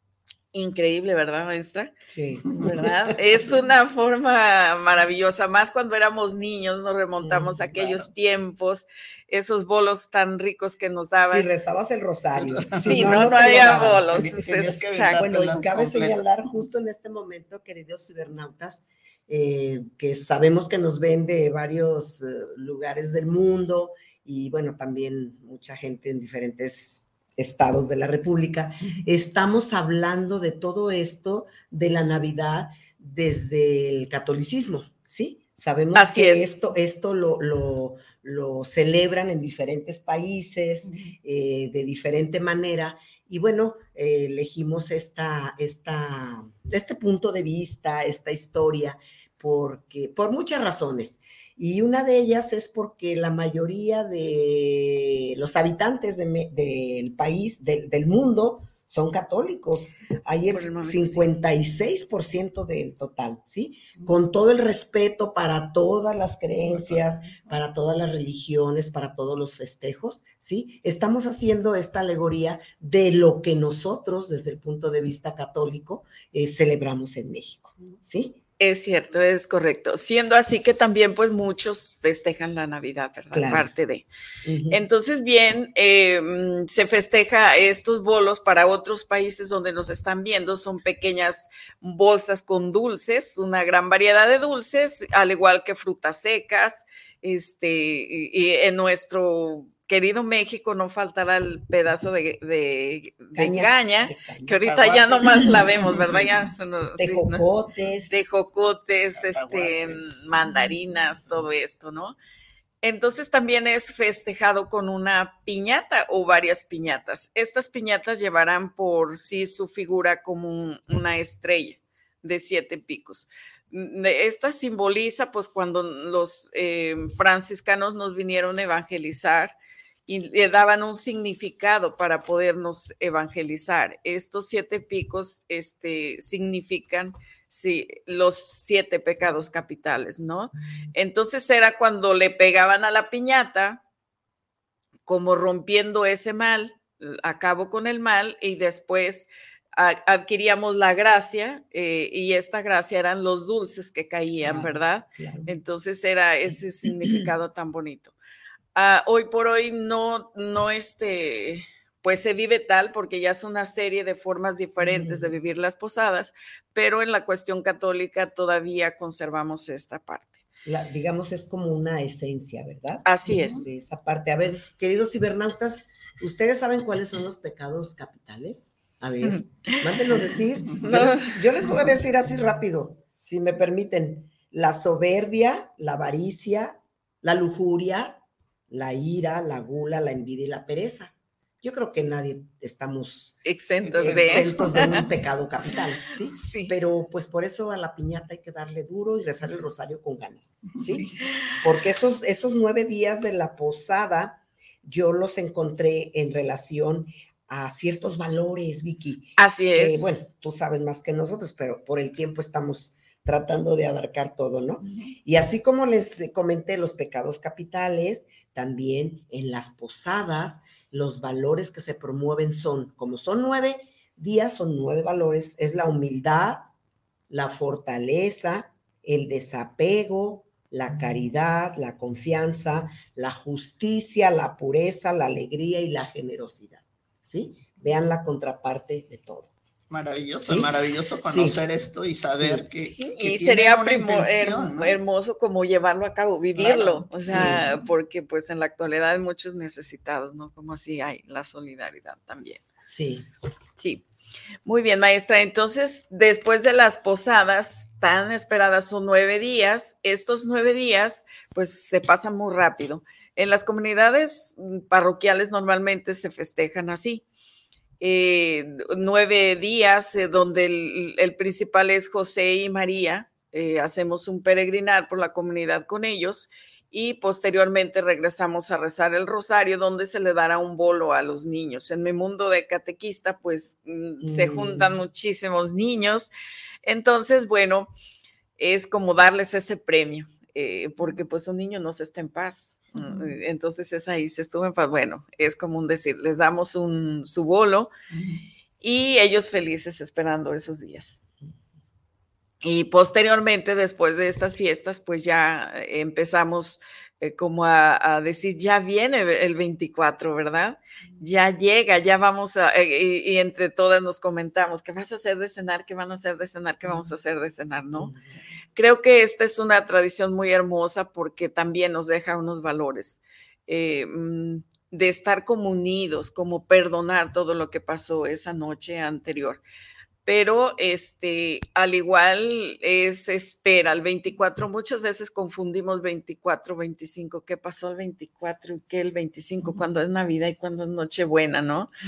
increíble, ¿verdad, maestra? Sí. ¿Verdad? Es una forma maravillosa, más cuando éramos niños, nos remontamos a aquellos tiempos, esos bolos tan ricos que nos daban. Si rezabas el rosario. Sí, no, no, había bolos. Bueno, y cabe señalar justo en este momento, queridos cibernautas, eh, que sabemos que nos ven de varios eh, lugares del mundo y bueno, también mucha gente en diferentes estados de la República. Estamos hablando de todo esto de la Navidad desde el catolicismo, ¿sí? Sabemos que esto, esto lo, lo, celebran en diferentes países eh, de diferente manera. Y bueno, eh, elegimos esta, esta, este punto de vista, esta historia, porque, por muchas razones. Y una de ellas es porque la mayoría de los habitantes del país, del mundo, son católicos. Hay el, 56% del total, ¿sí? Con todo el respeto para todas las creencias, para todas las religiones, para todos los festejos, ¿sí? Estamos haciendo esta alegoría de lo que nosotros, desde el punto de vista católico, eh, celebramos en México, ¿sí? Es cierto, es correcto. Siendo así que también pues muchos festejan la Navidad, ¿verdad? Parte de. Entonces, bien, eh, mm, se festeja estos bolos para otros países donde nos están viendo. Son pequeñas bolsas con dulces, una gran variedad de dulces, al igual que frutas secas. Este, y en nuestro querido México, no faltará el pedazo de, caña, que ahorita ya nomás la vemos, ¿verdad? Ya, de jocotes. De jocotes, este, mandarinas, todo esto, ¿no? Entonces también es festejado con una piñata o varias piñatas. Estas piñatas llevarán por sí su figura como una estrella de siete picos. Esta simboliza, pues, cuando los eh, franciscanos nos vinieron a evangelizar, y le daban un significado para podernos evangelizar. Estos siete picos este, significan sí, los siete pecados capitales, ¿no? Entonces era cuando le pegaban a la piñata, como rompiendo ese mal, acabo con el mal y después adquiríamos la gracia eh, y esta gracia eran los dulces que caían, ¿verdad? Entonces era ese significado tan bonito. Ah, hoy por hoy no, no este, pues se vive tal porque ya es una serie de formas diferentes de vivir las posadas, pero en la cuestión católica todavía conservamos esta parte. digamos, es como una esencia, ¿verdad? Así es. esa parte. A ver, queridos cibernautas, ¿ustedes saben cuáles son los pecados capitales? A ver, mándenos decir. yo les voy a decir así rápido, si me permiten. La soberbia, la avaricia, la lujuria, la ira, la gula, la envidia y la pereza. Yo creo que nadie estamos exentos, de, un pecado capital, ¿sí? ¿sí? Pero pues por eso a la piñata hay que darle duro y rezar el rosario con ganas, ¿sí? Porque esos, esos nueve días de la posada yo los encontré en relación a ciertos valores, Vicky. Así es. bueno, tú sabes más que nosotros, pero por el tiempo estamos tratando de abarcar todo, ¿no? Y así como les comenté los pecados capitales, también en las posadas, los valores que se promueven son, como son nueve días, son nueve valores, es la humildad, la fortaleza, el desapego, la caridad, la confianza, la justicia, la pureza, la alegría y la generosidad. ¿Sí? Vean la contraparte de todo. Maravilloso, maravilloso conocer esto y saber que, y sería hermoso como llevarlo a cabo, vivirlo, o sea, porque pues en la actualidad hay muchos necesitados, ¿no? Como así hay la solidaridad también. Sí. Sí. Muy bien, maestra. Entonces, después de las posadas tan esperadas, son nueve días. Estos nueve días, pues se pasan muy rápido. En las comunidades parroquiales normalmente se festejan así. Eh, nueve días eh, donde el, principal es José y María. Eh, hacemos un peregrinar por la comunidad con ellos y posteriormente regresamos a rezar el rosario donde se le dará un bolo a los niños. En mi mundo de catequista pues mm, se juntan mm. muchísimos niños, entonces bueno, es como darles ese premio, porque pues un niño no se está en paz. Entonces es ahí, se estuvo en paz. Bueno, es como un decir, les damos un, su bolo y ellos felices esperando esos días. Y posteriormente, después de estas fiestas, pues ya empezamos eh, como a, decir, ya viene el 24, ¿verdad? Ya llega, ya vamos a, eh, y, entre todas nos comentamos, ¿qué vas a hacer de cenar? ¿Qué van a hacer de cenar? ¿Qué vamos a hacer de cenar? ¿No? Creo que esta es una tradición muy hermosa porque también nos deja unos valores. Eh, mm, de estar como unidos, como perdonar todo lo que pasó esa noche anterior pero este, al igual es espera, el 24, muchas veces confundimos 24, 25, ¿qué pasó el 24 y qué el 25 cuando es Navidad y cuando es Nochebuena, ¿no?